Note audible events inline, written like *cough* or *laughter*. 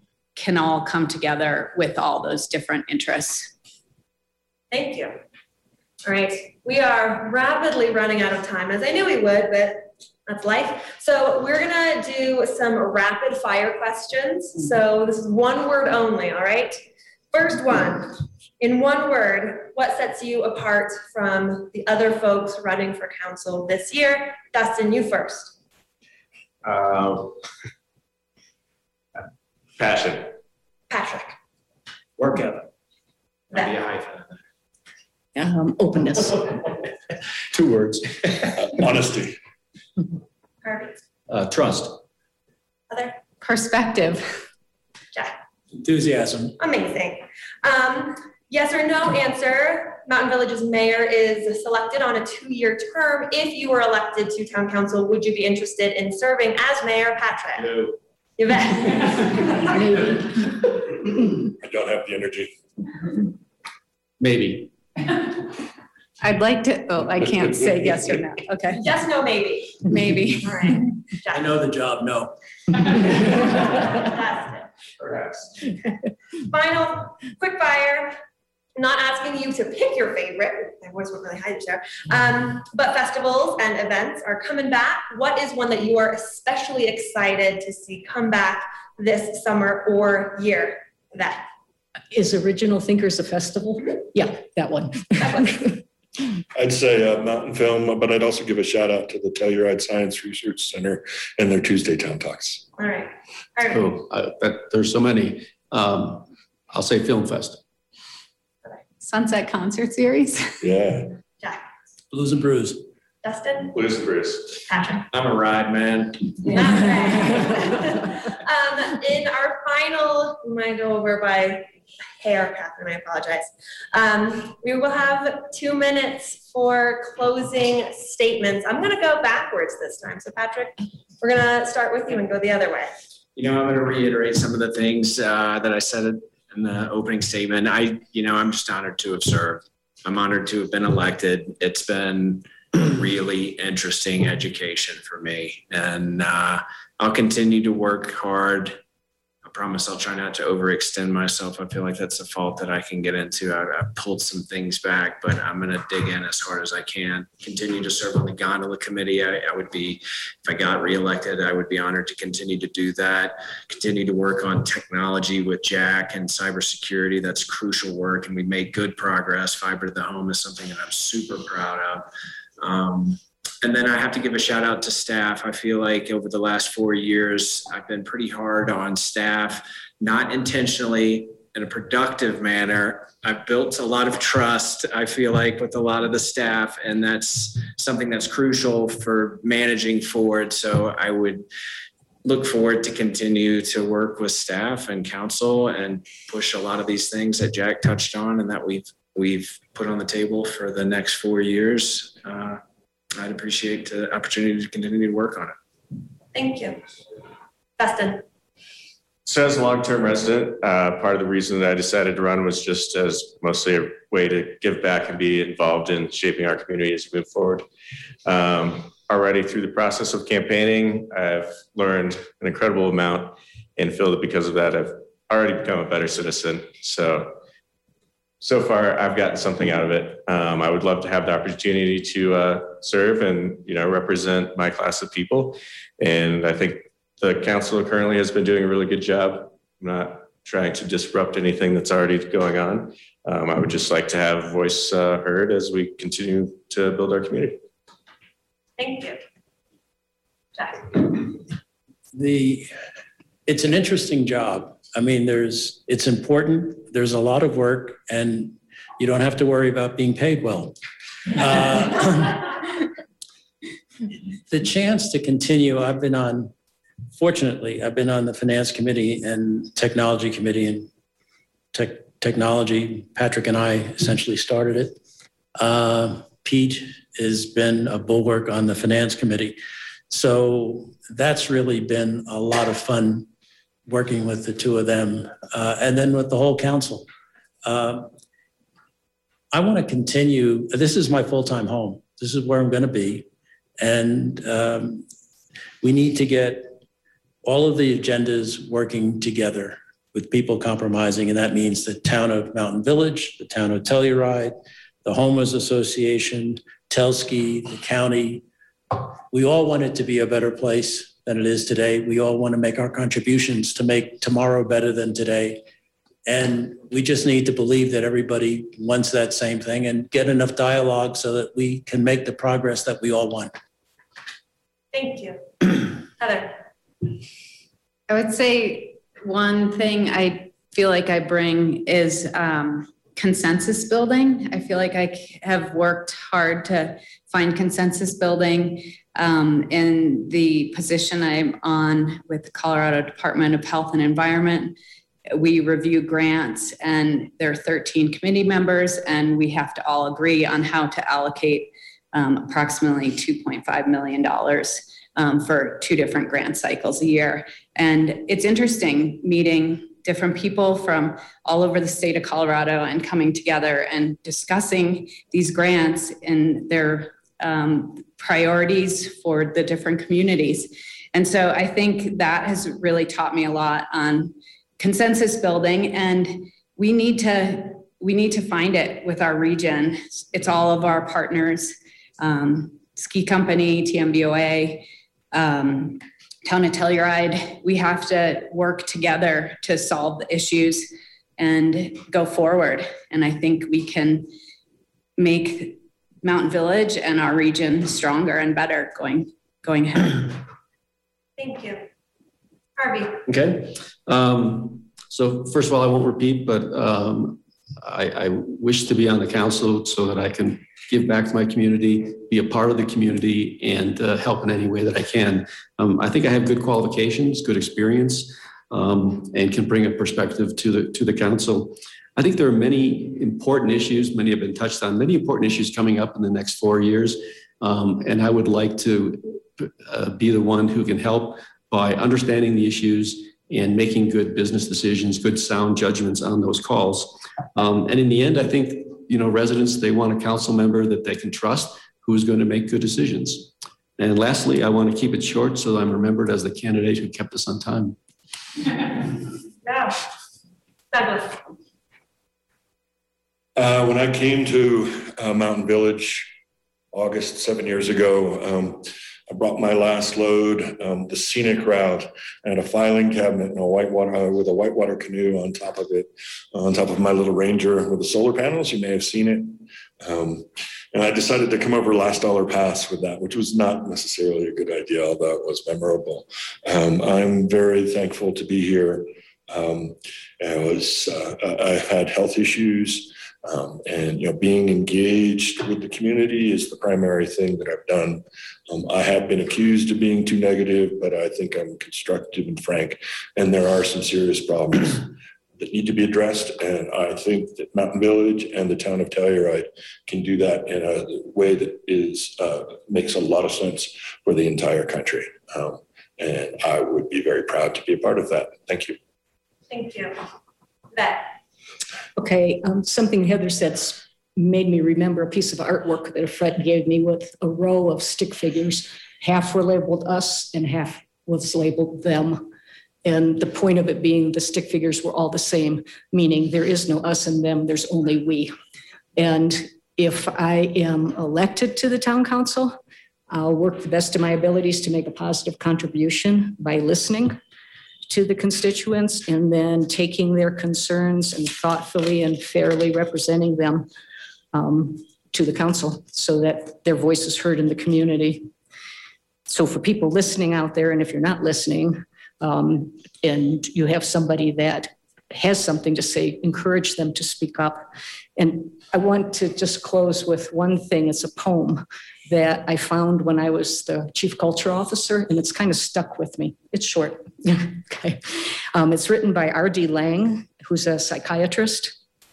can all come together with all those different interests. thank you. All right, we are rapidly running out of time, as I knew we would, but that's life. So we're gonna do some rapid fire questions. So this is one word only, all right? First one, in one word, what sets you apart from the other folks running for council this year? Dustin, you first. Um, Passion. Patrick. Work ethic. That- Be a hyphen. Um, openness. *laughs* Two words, *laughs* Honesty. Harvey. uh, trust. Heather. Perspective. Jack. Enthusiasm. Amazing. Um, yes or no answer. Mountain Village's mayor is selected on a two-year term. If you were elected to town council, would you be interested in serving as mayor, Patrick? No. You. I don't have the energy. Maybe. I'd like to, oh, I can't say yes or no. Okay, Yes, no, maybe. maybe. All right. I know the job, no. Fantastic. Perhaps. Final, quick fire. Not asking you to pick your favorite. My voice went really high this year. Um, but festivals and events are coming back. What is one that you are especially excited to see come back this summer or year? That. Is Original Thinkers a festival? Yeah, that one. *laughs* I'd say uh, Mountainfilm, but I'd also give a shout out to the Telluride Science Research Center and their Tuesday Town Talks. All right. All right. Oh, I- that, there's so many. Um, I'll say Film Fest. Sunset Concert Series. *laughs* Yeah. Jack, Blues and Brews. Dustin, Blues and Brews. Patrick. I'm a ride man. *laughs* Um, in our final, we might go over by hair, Catherine, I apologize. Um, we will have two minutes for closing statements. I'm gonna go backwards this time. So Patrick, we're gonna start with you and go the other way. You know, I'm going to reiterate some of the things uh, that I said in the opening statement. I, you know, I'm just honored to have served. I'm honored to have been elected. It's been *clears throat* really interesting education for me, and uh, I'll continue to work hard. I promise I'll try not to overextend myself. I feel like that's a fault that I can get into. I, I pulled some things back, but I'm going to dig in as hard as I can. Continue to serve on the gondola committee. I, I would be, if I got reelected, I would be honored to continue to do that. Continue to work on technology with Jack and cybersecurity. That's crucial work, and we made good progress. Fiber to the home is something that I'm super proud of. Um, and then I have to give a shout out to staff. I feel like over the last four years, I've been pretty hard on staff, not intentionally in a productive manner. I've built a lot of trust, I feel like, with a lot of the staff, and that's something that's crucial for managing forward. So I would look forward to continue to work with staff and council and push a lot of these things that Jack touched on and that we've we've put on the table for the next four years. Uh, I'd appreciate the opportunity to continue to work on it. Thank you. Dustin, So as a long-term resident, uh, part of the reason that I decided to run was just as mostly a way to give back and be involved in shaping our community as we move forward. Um, already through the process of campaigning, I've learned an incredible amount and feel that because of that, I've already become a better citizen. So, so far I've gotten something out of it. Um, I would love to have the opportunity to uh, serve and, you know, represent my class of people. And I think the council currently has been doing a really good job. I'm not trying to disrupt anything that's already going on. Um, I would just like to have a voice uh, heard as we continue to build our community. thank you. Jack, The, it's an interesting job. I mean, there's, it's important, there's a lot of work, and you don't have to worry about being paid well. Uh, *laughs* The chance to continue, I've been on, fortunately, I've been on the Finance Committee and Technology Committee and tech, technology. Patrick and I essentially started it. Uh, Pete has been a bulwark on the Finance Committee. So that's really been a lot of fun working with the two of them, uh, and then with the whole council. Uh, I want to continue, this is my full-time home. This is where I'm going to be. And um, we need to get all of the agendas working together with people compromising, and that means the town of Mountain Village, the town of Telluride, the homeowners association, Telski, the county. We all want it to be a better place than it is today. We all want to make our contributions to make tomorrow better than today. And we just need to believe that everybody wants that same thing and get enough dialogue so that we can make the progress that we all want. thank you. *clears throat* Heather, I would say one thing I feel like I bring is um, consensus building. I feel like I have worked hard to find consensus building um, in the position I'm on with the Colorado Department of Health and Environment. We review grants and there are 13 committee members and we have to all agree on how to allocate um, approximately $2.5 million um, for two different grant cycles a year. And it's interesting meeting different people from all over the state of Colorado and coming together and discussing these grants and their um, priorities for the different communities. And so I think that has really taught me a lot on consensus building and we need to we need to find it with our region. It's all of our partners, um, ski company, TMVOA, um, town of Telluride, we have to work together to solve the issues and go forward. And I think we can make Mountain Village and our region stronger and better going, going ahead. *clears throat* thank you. Harvey, Okay. Um, So first of all, I won't repeat, but um, I, I wish to be on the council so that I can give back to my community, be a part of the community, and uh, help in any way that I can. Um, I think I have good qualifications, good experience, um, and can bring a perspective to the to the council. I think there are many important issues. Many have been touched on. Many important issues coming up in the next four years, um, and I would like to uh, be the one who can help by understanding the issues and making good business decisions, good sound judgments on those calls. Um, and in the end, I think you know residents they want a council member that they can trust who's going to make good decisions. And lastly, I want to keep it short so I'm remembered as the candidate who kept us on time. *laughs* Yeah. Douglas. Uh, when I came to uh, Mountain Village August seven years ago, um, I brought my last load, um, the scenic route, and a filing cabinet and a whitewater uh, with a whitewater canoe on top of it, on top of my little Ranger with the solar panels. You may have seen it. Um, and I decided to come over Last Dollar Pass with that, which was not necessarily a good idea, although it was memorable. Um, I'm very thankful to be here. Um, I was, uh, I had health issues. Um, and you know, being engaged with the community is the primary thing that I've done. Um, I have been accused of being too negative, but I think I'm constructive and frank. And there are some serious problems *clears throat* that need to be addressed. And I think that Mountain Village and the town of Telluride can do that in a way that is uh, makes a lot of sense for the entire country. Um, and I would be very proud to be a part of that. Thank you. Thank you. Yvette. Okay, um, something Heather said's made me remember a piece of artwork that a friend gave me with a row of stick figures. Half were labeled us and half was labeled them. And the point of it being the stick figures were all the same, meaning there is no us and them, there's only we. And if I am elected to the town council, I'll work the best of my abilities to make a positive contribution by listening to the constituents and then taking their concerns and thoughtfully and fairly representing them um, to the council so that their voice is heard in the community. So for people listening out there, and if you're not listening, um, and you have somebody that has something to say, encourage them to speak up. And I want to just close with one thing. It's a poem that I found when I was the chief culture officer, and it's kind of stuck with me. It's short. *laughs* okay. Um, it's written by R.D. Laing, who's a psychiatrist.